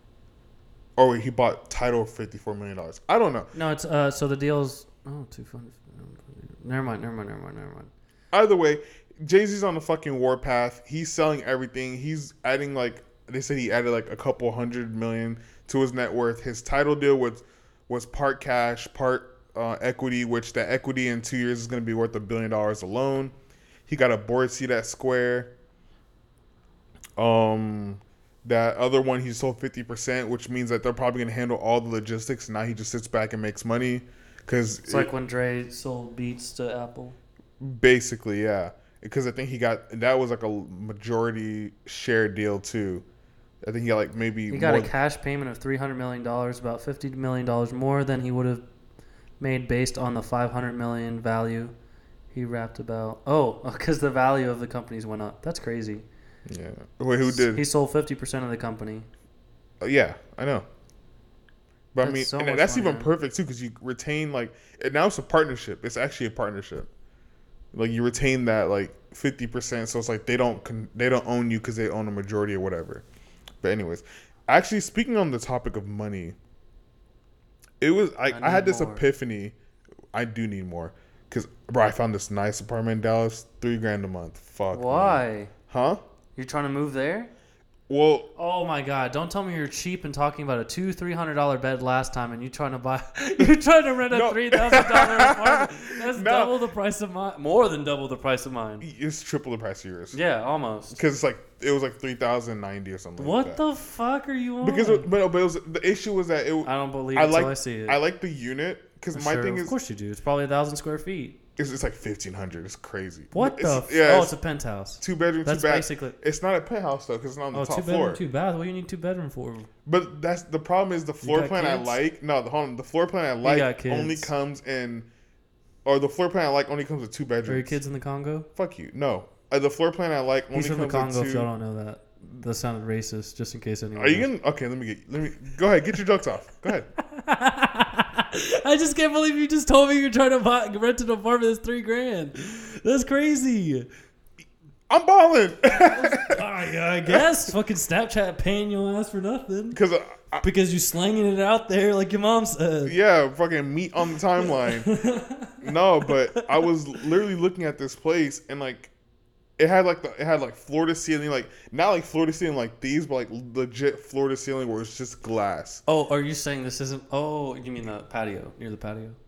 Or wait, he bought title for fifty four million dollars. I don't know. No, it's uh. So the deal's oh too funny. Never mind. Never mind. Never mind. Never mind. Either way, Jay Z's on the fucking warpath. He's selling everything. He's adding like they said he added like a couple hundred million to his net worth. His title deal was was part cash, part uh, equity, which that equity in two years is going to be worth a billion dollars alone. He got a board seat at Square. Um, that other one he sold fifty percent, which means that they're probably going to handle all the logistics. And now he just sits back and makes money because It's like when Dre sold Beats to Apple. Basically, yeah. Because I think he got that was like a majority share deal too. I think he got like maybe He got more, a cash payment of three hundred million dollars, about fifty million dollars more than he would have made based on the five hundred million value he wrapped about. Oh, because the value of the companies went up. That's crazy. yeah. Wait, who did? He sold fifty percent of the company. Oh, yeah, I know. But I That's mean, so and much that's money, even man. perfect too because you retain like and now it's a partnership. It's actually a partnership. Like you retain that like fifty percent, so it's like they don't con- they don't own you because they own a majority or whatever. But anyways, actually speaking on the topic of money, it was I, I I, had need this more. epiphany. I do need more because bro, I found this nice apartment in Dallas, three grand a month. Fuck. me. Why? Huh? You're trying to move there? Well, Oh my God! Don't tell me you're cheap and talking about a two, three hundred dollar bed last time, and you trying to buy, you trying to rent a No. three thousand dollar apartment. That's No. double the price of mine, more than double the price of mine. it's triple the price of yours. Yeah, almost. because it's like it was like three thousand ninety or something. What like that. the fuck are you on? Because it, but, but it was the issue was that it. I I, don't believe it I until like I see it. I like the unit because my Sure, thing of is course you do. It's probably a thousand square feet. it's, it's like fifteen hundred. It's crazy. What it's, the? F- yeah, oh, it's it's a penthouse. two bedroom, That's two bath. basically- It's not a penthouse though because it's not on the Oh, two top bedroom, floor. two bath. What do you need two bedroom for? But that's the problem is the floor got plan I kids? like. No, the hold on, the floor plan I got like kids. only comes in, or the floor plan I like only comes with two bedrooms. Are your kids in the Congo? Fuck you. No, uh, the floor plan I like only He's from comes the Congo. with If two. y'all don't know that, that sounded racist. Just in case anyone. Are you knows. gonna? Okay, let me get. Let me go ahead. Get your jokes off. Go ahead. I just can't believe you just told me you're trying to buy, rent an apartment that's three grand. That's crazy. I'm balling. I, I guess fucking Snapchat paying your ass for nothing Because, I, because you slanging it out there like your mom said. yeah, fucking meat on the timeline. no, but I was literally looking at this place and like, it had like the it had like floor to ceiling, like not like floor to ceiling like these, but like legit floor to ceiling where it's just glass. Oh, are you saying this isn't? Oh, you mean the patio near the patio?